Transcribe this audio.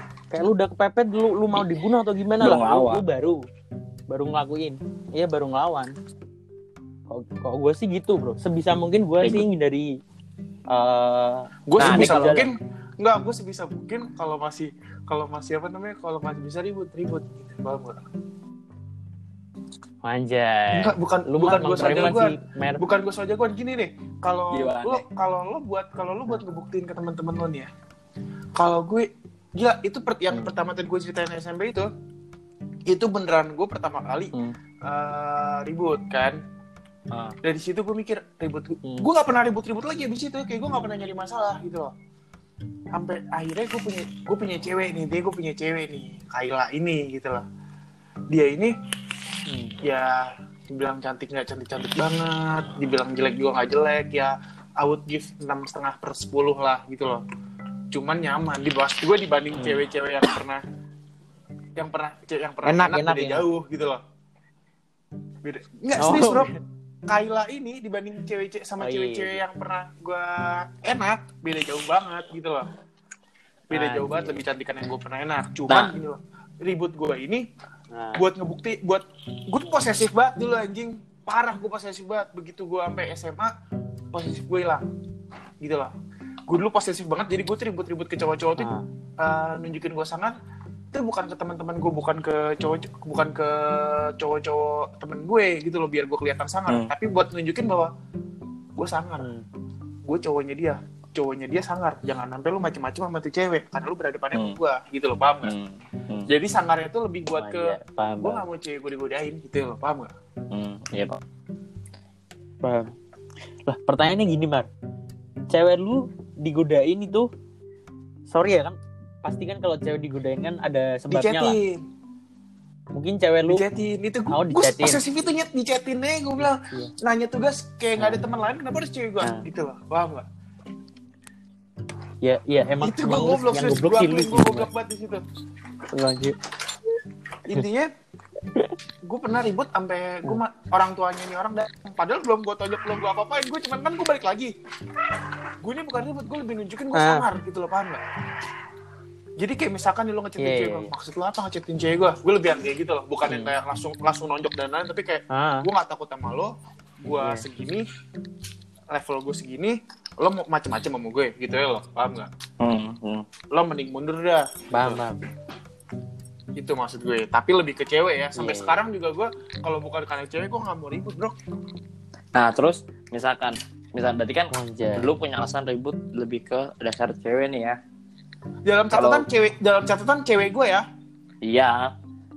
Kayak lu udah kepepet lu lu mau dibunuh atau gimana Lu lah lu, lu baru baru ngelakuin. Iya baru ngelawan kok gue sih gitu bro. Sebisa mungkin gue sih hindari eh gue Nah, sebisa mungkin Enggak, gue sebisa mungkin kalau masih kalau masih apa namanya kalau masih bisa ribut ribut gitu nggak? anjay. Enggak, bukan lu bukan gue saja gue bukan gue saja gue gini nih. Kalau Gimana lo kalau lo buat kalau lo buat ngebuktiin ke teman-teman lo nih ya. Kalau gue gila itu per- yang Hmm. pertama tadi gue ceritain SMP itu itu beneran gue pertama kali Hmm. eh, ribut kan Ah. dari situ gue mikir ribut Hmm. gue nggak pernah ribut-ribut lagi abis itu kayak gue nggak pernah nyari masalah gitu loh sampai akhirnya gue punya gue punya cewek nih dia gue punya cewek nih Kayla ini gitu loh dia ini Hmm. ya dibilang cantik nggak cantik cantik banget dibilang jelek juga nggak jelek ya I would give enam setengah per 10 lah gitu loh cuman nyaman di bawah gue dibanding Hmm. cewek-cewek yang pernah yang pernah cewek yang pernah Enak, enak, enak, beda enak. jauh gitu loh beda nggak Oh, serius bro Kayla ini dibanding cewek-cewek sama Oh, iya, cewek-cewek yang pernah gue enak beda jauh banget gitu loh. Beda jauh banget lebih cantikan yang gue pernah enak. Cuman Nah. gini loh ribut gue ini Nah. buat ngebukti buat gue tuh posesif banget dulu anjing. Parah gue posesif banget. Begitu gue sampai SMA posesif gue hilang. Gitu loh. Gue dulu posesif banget jadi gue tuh ribut-ribut ke cowok-cowok tuh uh, nunjukin gue sangat itu bukan ke teman-teman gue bukan ke cowok bukan ke cowok-cowok temen gue gitu loh biar gue kelihatan sangar Hmm. tapi buat nunjukin bahwa gue sangar Hmm. gue cowoknya dia cowoknya dia sangar jangan sampai lu macem-macem sama tuh cewek karena lu berhadapannya sama Hmm. gue gitu loh paham nggak Hmm. Hmm. jadi sangarnya itu lebih buat ke Iya, paham, gue gak mau cewek gue digodain gitu loh paham gak? Hmm. Iya, Pak. Paham. Lah, pertanyaannya gini, Mar. Cewek lu digodain itu sorry ya kan pasti kan kalau cewek digodain kan ada sebabnya lah. Mungkin cewek lu dicetin itu gue Oh, gue posesif itu nyet dicetin aja gue bilang Iya. nanya tugas kayak nggak ada Nah. teman lain kenapa harus cewek gue Nah. gitu loh paham gak? ya ya emang itu gue goblok yang goblok gue sih gue goblok banget di situ Lanjut. intinya gue pernah ribut sampai gue ma- orang tuanya ini orang datang padahal belum gue tonjok belum gue apa apain gue cuman kan gue balik lagi gue ini bukan ribut gue lebih nunjukin gue Ah. sangar gitu loh paham gak jadi kayak misalkan nih lo ngechatin Iya, cewek iya, gue iya. maksud lo apa ngechatin cewek gue gue lebih kayak gitu loh bukan yang Hmm. kayak langsung langsung nonjok dan lain tapi kayak Ah. gue gak takut sama lo gue Iya. segini level gue segini lo mau macem-macem sama gue gitu ya lo paham gak Hmm. Hmm. lo mending mundur dah Paham, paham. itu maksud gue tapi lebih ke cewek ya sampai Iya. sekarang juga gue kalau bukan karena cewek gue nggak mau ribut bro Nah, terus misalkan misal berarti kan Anjay. lu punya alasan ribut lebih ke dasar cewek nih ya. Dalam catatan Kalau- cewek dalam catatan cewek gue ya Iya.